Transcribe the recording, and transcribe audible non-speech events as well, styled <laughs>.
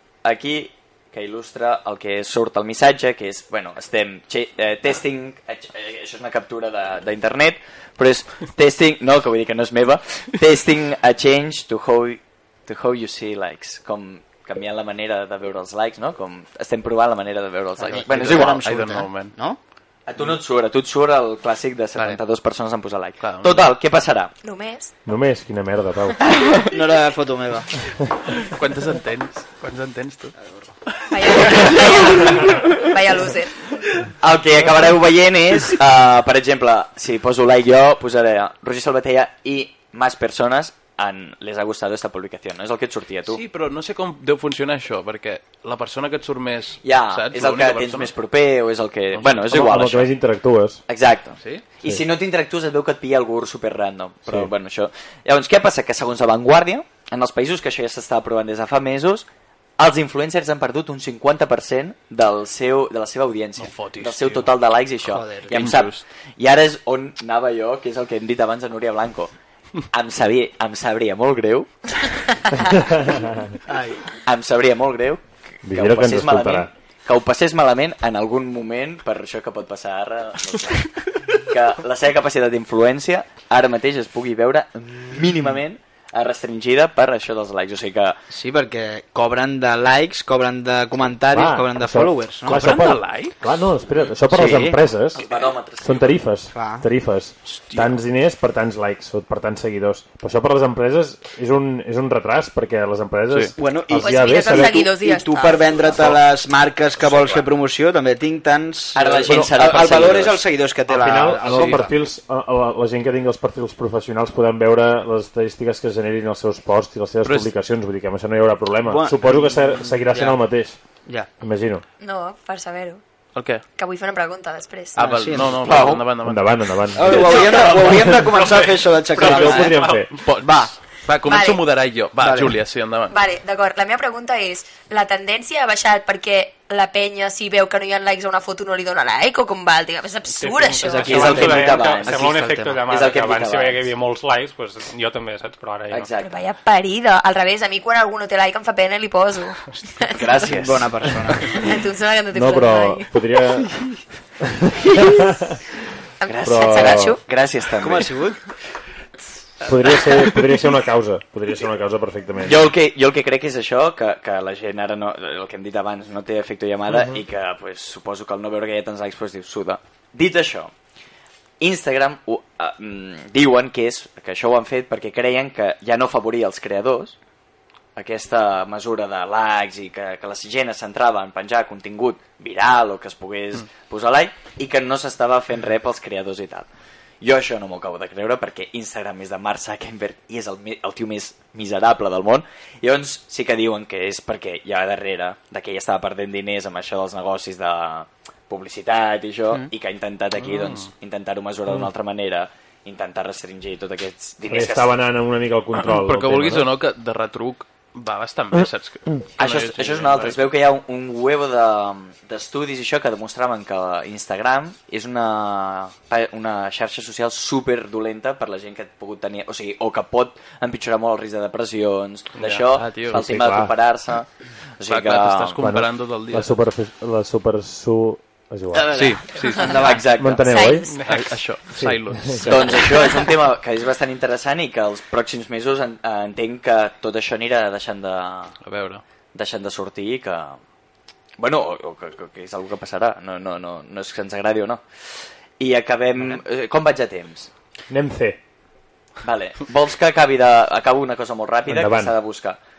aquí que il·lustra el que surt al missatge, que és, bueno, estem che- eh, testing, eh, això és una captura de- d'internet, però és testing, no, que vull dir que no és meva, testing a change to how, to how you see likes, com canviant la manera de veure els likes, no? Com estem provant la manera de veure els likes. I Bueno, és don't- igual. I don't know, man. eh? No? A tu no et surt, a tu et surt el clàssic de 72 persones en posar like. Clar, Total, què passarà? <laughs> Només. Només, quina merda, Pau. No era foto meva. Quantes en tens? Quants en tens, tu? Vaya, vaya loser. El que acabareu veient és, uh, per exemple, si poso like jo, posaré Roger Salvatella i más persones en les ha gustado esta publicación. No és el que et sortia a tu. Sí, però no sé com deu funcionar això, perquè la persona que et surt més... ja, saps? és el que L'única tens persona. més proper o és el que... bueno, és Amb- igual, amb el que això. més interactues. Exacte. Sí? I Sí. si no t'interactues et veu que et pilla algú super random. Però, Sí. bueno, això... Llavors, què passa? Que segons La Vanguardia, en els països que això ja s'està provant des de fa mesos, els influencers han perdut un 50% del seu, de la seva audiència, no fotis, del seu total de likes i això. Joder, I em que sap. injust. I ara és on anava jo, que és el que hem dit abans de Núria Blanco. Em, sabia, em sabria molt greu Ai. em sabria molt greu que Vigila ho que passés ens escoltarà. malament que ho passés malament en algun moment per això que pot passar ara no ho sé. que la seva capacitat d'influència ara mateix es pugui veure mínimament eh, restringida per això dels likes o sigui que Sí, perquè cobren de likes, cobren de comentaris, Clar, cobren de això- followers. No? clar, això per- Clar, no, espera, això per Sí. les empreses Els baròmetres. són tarifes, Clar. tarifes. Tants diners per tants likes o per tants seguidors. Però això per les empreses és un, és un retras, perquè les empreses... Bueno, i, els hi ha bé saber- i, tu per vendre't a les marques que vols fer promoció també tinc tants... Ara la gent Bueno, serà el, per el valor seguidors. és els seguidors que té Al la... final, en la, els perfils, a- a la, la gent que tingui els perfils professionals podran veure les estadístiques que generin els seus posts i les seves Però és- publicacions, vull dir que amb això no hi haurà problema. Bueno, Suposo que se- seguirà sent ja. el mateix. Ja. Imagino. No, per saber-ho. El què? Que vull fer una pregunta després. Ah, val, no, no, Pau. endavant, endavant. Endavant, endavant. Ah, ho, hauríem de, ho hauríem de començar a fer això d'aixecar Però la això ho mà, eh? podríem fer. Va, va, començo Vale. a moderar jo. Va, Vale. Júlia, sí, endavant. Vale, d'acord. La meva pregunta és, la tendència ha baixat perquè la penya, si veu que no hi ha likes a una foto, no li dona like o com va? Digue, és absurd, Sí, això. sí, és el que hem dèiem dit abans. Aquí eh? Sembla un està el efecte tema. llamada, És el que que hem dit abans si veia que hi abans. havia molts likes, doncs jo també, saps? Però ara ja no. Però vaya parida. Al revés, a mi quan algú no té like em fa pena i li poso. gràcies Bona persona. A tu em sembla que no té No, però podria... gràcies, gràcies també Com ha sigut? Podria ser, podria ser una causa. Podria ser una causa perfectament. Jo el, que, jo el que crec és això, que, que la gent ara, no, el que hem dit abans, no té efecte llamada Mhm. i que pues, suposo que al no veure que hi ha tants likes pues, diu suda. Dit això, Instagram ho, eh, mm, diuen que, és, que això ho han fet perquè creien que ja no favoria els creadors aquesta mesura de likes i que, que la gent es centrava en penjar contingut viral o que es pogués Mm. posar like i que no s'estava fent res pels creadors i tal. Jo això no m'ho acabo de creure perquè Instagram és de Mark Zuckerberg i és el, mi- el tio més miserable del món. Llavors sí que diuen que és perquè hi ha darrere de que ell estava perdent diners amb això dels negocis de publicitat i això Mm. i que ha intentat aquí Ah. doncs, intentar-ho mesurar Mm. d'una altra manera anera, intentar restringir tots aquests Perquè diners que estava anant una mica al control. Però del que tema, vulguis o no, que de retruc va bastant bé, saps? Que... Mm. Això, és, això és un altre. Es veu que hi ha un, un huevo de- d'estudis i això que demostraven que Instagram és una, pa- una xarxa social super dolenta per la gent que ha pogut tenir... O sigui, o que pot empitjorar molt el risc de depressions, d'això, ah, tio. el Sí, tema de clar. comparar-se... O sigui Clar, que... clar, t'estàs comparant tot el dia. La super... La super su... A És igual. veure. Sí, sí, sí. Endavant. Exacte. M'enteneu, oi? Silence. A- això, silence. Doncs això és un tema que és bastant interessant i que els pròxims mesos en, entenc que tot això anirà deixant de... A veure. Deixant de sortir i que... Bueno, o, o que, que, que és una que passarà. No, no, no, no és que ens agradi o no. I acabem... eh, Com vaig a temps? Anem C. Vale. Vols que acabi de... Acabo una cosa molt ràpida Endavant. que s'ha de buscar.